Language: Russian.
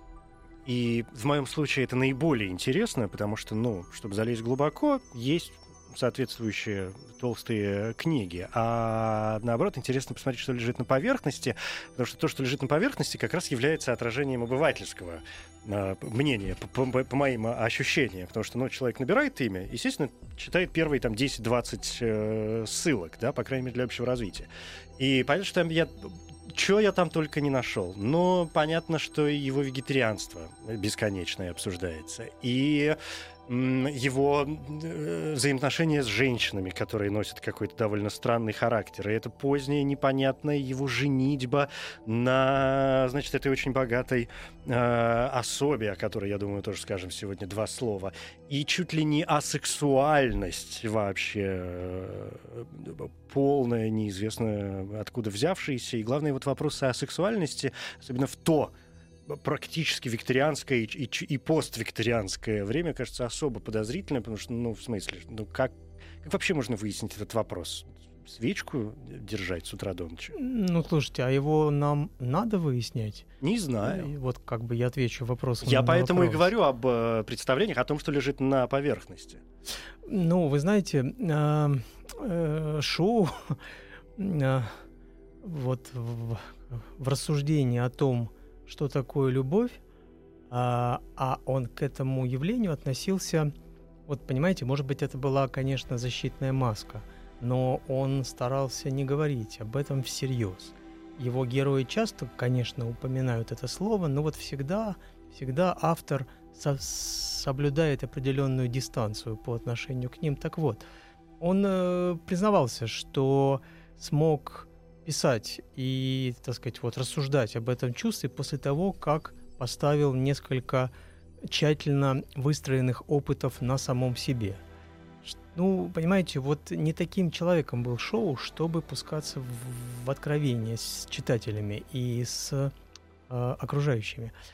и в моем случае это наиболее интересно, потому что, ну, чтобы залезть глубоко, есть соответствующие толстые книги. А наоборот, интересно посмотреть, что лежит на поверхности, потому что то, что лежит на поверхности, как раз является отражением обывательского э, мнения, по, по, по моим ощущениям. Потому что ну, человек набирает имя, естественно, читает первые там 10-20 э, ссылок, да, по крайней мере, для общего развития. И понятно, что я что я там только не нашел. Но понятно, что его вегетарианство бесконечное обсуждается. И его э, взаимоотношения с женщинами, которые носят какой-то довольно странный характер. И это поздняя, непонятная его женитьба на, значит, этой очень богатой э, особе, о которой, я думаю, тоже скажем сегодня два слова. И чуть ли не асексуальность вообще э, полная, неизвестно откуда взявшаяся. И главное, вот вопросы о сексуальности, особенно в то практически викторианское и, и, и поствикторианское время кажется особо подозрительным, потому что, ну, в смысле, ну, как, как вообще можно выяснить этот вопрос? Свечку держать с утра до ночи? Ну, слушайте, а его нам надо выяснять? Не знаю. И вот как бы я отвечу вопросом. Я поэтому вопрос. и говорю об э, представлениях, о том, что лежит на поверхности. Ну, вы знаете, э, э, шоу э, вот в, в рассуждении о том, что такое любовь, а, а он к этому явлению относился, вот понимаете, может быть, это была, конечно, защитная маска, но он старался не говорить об этом всерьез. Его герои часто, конечно, упоминают это слово, но вот всегда, всегда автор со соблюдает определенную дистанцию по отношению к ним. Так вот, он э, признавался, что смог писать и, так сказать, вот рассуждать об этом чувстве после того, как поставил несколько тщательно выстроенных опытов на самом себе. Ну, понимаете, вот не таким человеком был Шоу, чтобы пускаться в, в откровение с читателями и с э, окружающими.